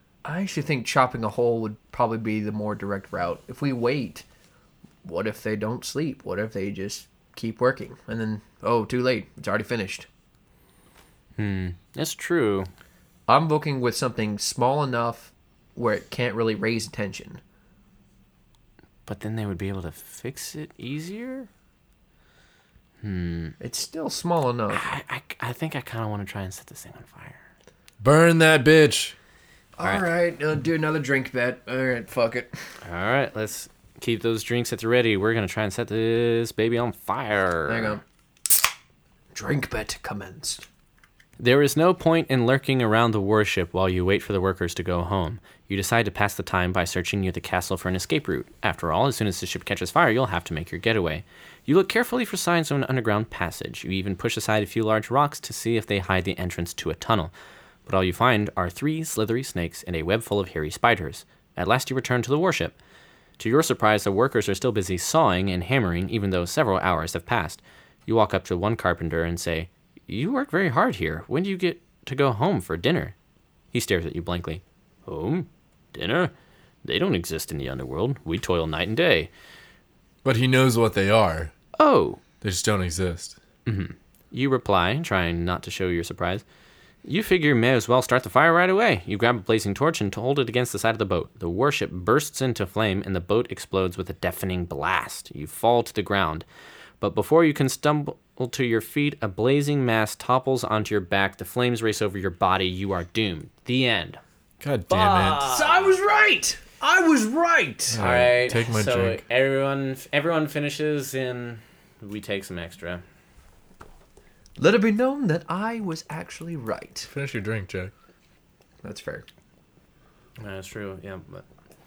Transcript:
I actually think chopping a hole would probably be the more direct route. If we wait, what if they don't sleep? What if they just keep working? And then, oh, too late. It's already finished. That's true. I'm looking with something small enough where it can't really raise attention. But then they would be able to fix it easier? It's still small enough. I, I, I think I kind of want to try and set this thing on fire. Burn that bitch. All right, I'll do another drink bet. All right, fuck it. All right, let's keep those drinks at the ready. We're going to try and set this baby on fire. There you go. Drink bet commenced. There is no point in lurking around the warship while you wait for the workers to go home. You decide to pass the time by searching near the castle for an escape route. After all, as soon as the ship catches fire, you'll have to make your getaway. You look carefully for signs of an underground passage. You even push aside a few large rocks to see if they hide the entrance to a tunnel. but all you find are three slithery snakes and a web full of hairy spiders. At last you return to the warship. To your surprise, the workers are still busy sawing and hammering, even though several hours have passed. You walk up to one carpenter and say, You work very hard here. When do you get to go home for dinner? He stares at you blankly. Home? Dinner? They don't exist in the underworld. We toil night and day. But he knows what they are. Oh, They just don't exist. You reply, trying not to show your surprise. You figure may as well start the fire right away. You grab a blazing torch and hold it against the side of the boat. The warship bursts into flame and the boat explodes with a deafening blast. You fall to the ground. But before you can stumble to your feet, a blazing mass topples onto your back. The flames race over your body. You are doomed. The end. God damn it. So I was right. I was right. All right, Take my so drink. everyone everyone finishes and we take some extra. Let it be known that I was actually right. Finish your drink, Jack. That's fair. That's true. Yeah, but